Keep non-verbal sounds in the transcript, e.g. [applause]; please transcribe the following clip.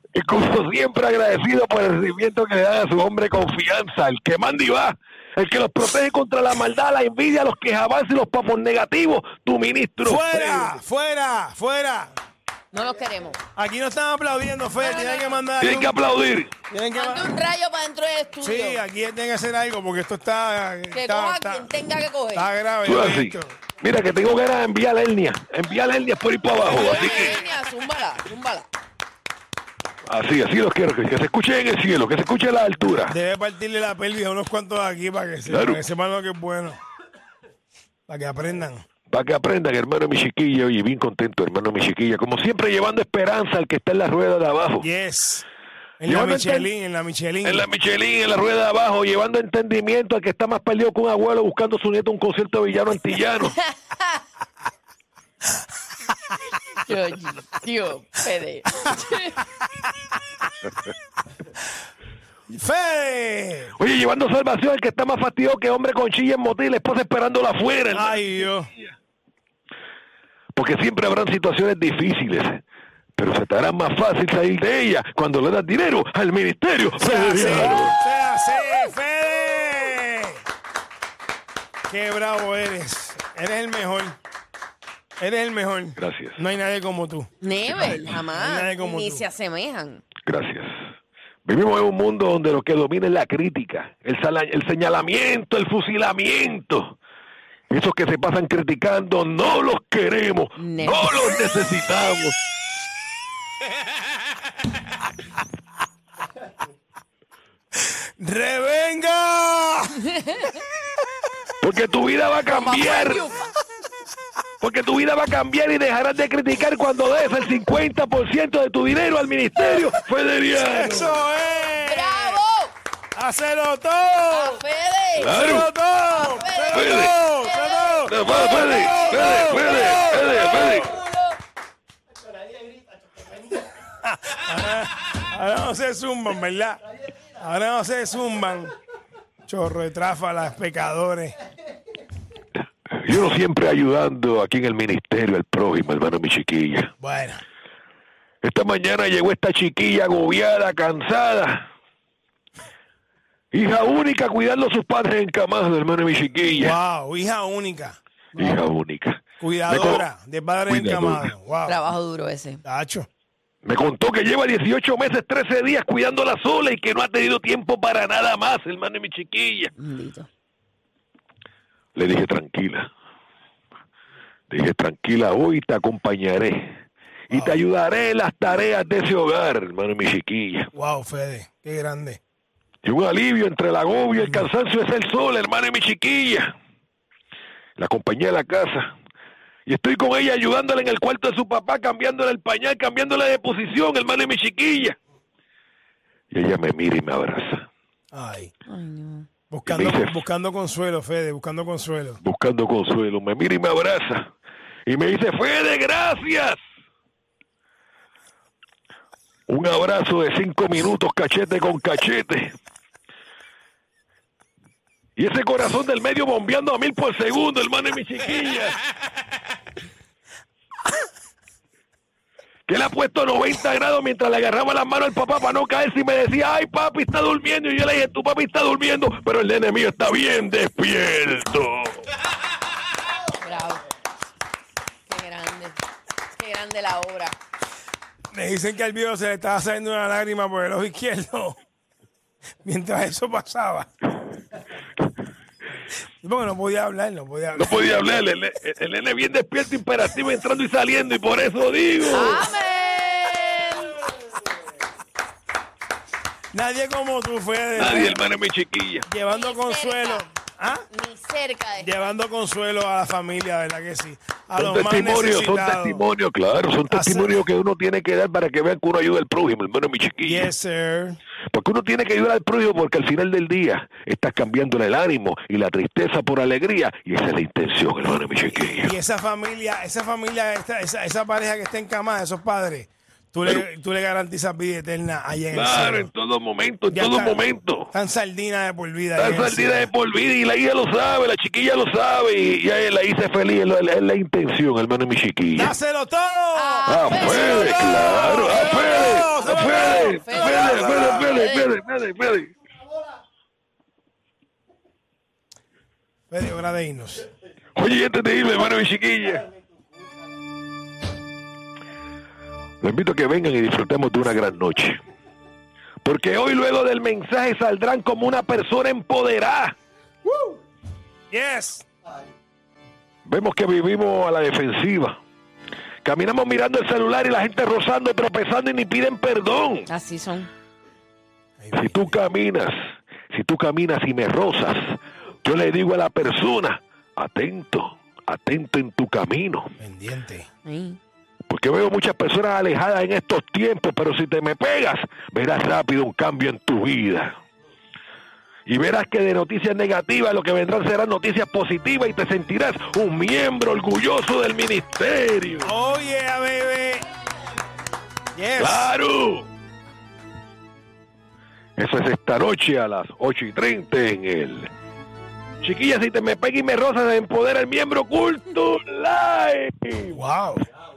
y [laughs] como siempre agradecido por el recibimiento que le dan a su hombre confianza, el que manda y va, el que los protege contra la maldad, la envidia, los que avanzan y los papos negativos, tu ministro. Fuera, fuera, fuera. No los queremos. Aquí no están aplaudiendo, Fede. Tienen que mandar. Tienen que aplaudir. tienen que Mande ma- un rayo para dentro del estudio. Sí, aquí tienen que hacer algo porque esto está. que está- coja está- quien tenga que coger. está grave. Tú así. esto. Mira que tengo ganas de enviar hernia, enviar hernia por ir para abajo, así que Genia, zúmbala, zúmbala. así, así los quiero, que, que se escuche en el cielo, que se escuche a la altura. Debe partirle la pelvis a unos cuantos de aquí para que, se- Claro. para que sepan lo que es bueno. Para que aprendan. Para que aprendan, hermano mi chiquilla, oye, bien contento, hermano mi chiquilla, como siempre llevando esperanza al que está en la rueda de abajo. Yes. En la Llevando Michelin, en la Michelin. En la Michelin, en la rueda de abajo, llevando entendimiento al que está más perdido que un abuelo buscando a su nieto en un concierto de villano antillano. Yo, tío, Fede. ¡Fede! Oye, llevando salvación al que está más fastidiado que hombre con chilla en motil, esposa esperándola afuera. Ay, Dios. Porque siempre habrán situaciones difíciles. Pero se te hará más fácil salir de ella cuando le das dinero al ministerio. Se hace, Federal. se hace, Fede. Qué bravo eres. Eres el mejor. Eres el mejor. Gracias. No hay nadie como tú. Never, jamás. nadie como Ni tú. se asemejan. Gracias. Vivimos en un mundo donde lo que domina es la crítica, el, sala- el señalamiento, el fusilamiento. Esos que se pasan criticando, no los queremos, Ne- no los necesitamos. ¡Revenga! Porque tu vida va a cambiar. Dios. Porque tu vida va a cambiar y dejarás de criticar cuando des el 50% de tu dinero al ministerio federal. ¡Eso es! ¡Bravo! ¡Hacelo ¡A todo! Fede! Claro. ¡Hacelo todo! Fede. ¡Hacelo todo! ¡Hacelo No, Fede, Fede, Fede, Fede, Fede, Fede. Ahora no se zumban, ¿verdad? Ahora no se zumban. Chorro de tráfalas, pecadores. Yo siempre ayudando aquí en el ministerio al prójimo, hermano, mi chiquilla. Bueno. Esta mañana llegó esta chiquilla agobiada, cansada. Hija única cuidando a sus padres encamados, hermano, mi chiquilla. Wow, hija única. Hija única. Cuidadora de padres Cuidadora. encamados. Wow. Trabajo duro ese. Tacho. Me contó que lleva 18 meses, 13 días cuidándola sola y que no ha tenido tiempo para nada más, hermano y mi chiquilla. Bendito. Le dije, tranquila. Le dije, tranquila, hoy te acompañaré y te ayudaré en las tareas de ese hogar, hermano y mi chiquilla. Wow, Fede. Qué grande. Y un alivio entre el agobio y el cansancio es el sol, hermano y mi chiquilla. La acompañé a la casa. Y estoy con ella ayudándola en el cuarto de su papá, cambiándole el pañal, cambiándole de posición, hermano y mi chiquilla. Y ella me mira y me abraza, Ay. Ay, no. Buscando, Dice- buscando consuelo, Fede. Buscando consuelo. buscando consuelo. Me mira y me abraza. Y me dice, Fede, gracias. Un abrazo de cinco minutos, cachete con cachete. Y ese corazón del medio bombeando a mil por segundo, hermano de mi chiquilla. Que le ha puesto 90 grados mientras le agarraba la mano al papá para no caerse y me decía, ay papi está durmiendo. Y yo le dije, tu papi está durmiendo, pero el nene mío está bien despierto. Bravo. Qué grande. Qué grande la obra. Me dicen que al viejo se le estaba saliendo una lágrima por el ojo izquierdo. [laughs] Mientras eso pasaba. [laughs] Sí, Porque no podía hablar, no podía No hablar. podía hablar, el, el- el nene bien despierto, imperativo, entrando y saliendo, y por eso digo. ¡Amén! Nadie como tú, Fede. Nadie, hermano, es mi chiquilla. Llevando Ni cerca. consuelo. ¿Ah? Ni cerca de. Llevando consuelo a la familia, ¿verdad que sí? A Son los más testimonios, son necesitados. testimonios, claro, son testimonios que uno tiene que dar para que vean que uno ayuda al prójimo, hermano, mi chiquilla. Yes, sir. Porque uno tiene que ayudar al prójimo porque al final del día estás cambiando el ánimo y la tristeza por alegría, y esa es la intención, hermano, mi chiquilla. Y esa familia, esa familia, esta- esa, esa pareja que está en cama, esos padres, tú le, tú le garantizas vida eterna allá en Claro, el cielo. en todo momento, en Ya todo están- momento. Están sardinas de por vida. allá La en el saldida cielo. de por vida y la hija lo sabe, la chiquilla lo sabe y ya la hice feliz, es la, es la intención, hermano, mi chiquilla. ¡Dáselo todo! Ah, Fede, claro, a Fede, a Fede, Fede, Fede, Fede, Fede, Fede, Fede. Fede, Fede. Fede, hora de irnos. Oye, y antes de irme, hermano, mi chiquilla. Los invito a que vengan y disfrutemos de una gran noche. Porque hoy, luego del mensaje, saldrán como una persona empoderada. Yes. Vemos que vivimos a la defensiva. Caminamos mirando el celular y la gente rozando, tropezando y ni piden perdón. Así son. Si tú caminas, si tú caminas y me rozas, yo le digo a la persona, atento, atento en tu camino. Pendiente. Ay. Pues porque veo muchas personas alejadas en estos tiempos, pero si te me pegas, verás rápido un cambio en tu vida. Y verás que de noticias negativas lo que vendrán serán noticias positivas y te sentirás un miembro orgulloso del ministerio. Oh yeah, baby. Yes. ¡Claro! Eso es esta noche a las 8 y 30 en el. Chiquilla, si te me pega y me rozas, empodera el miembro culto live. Wow.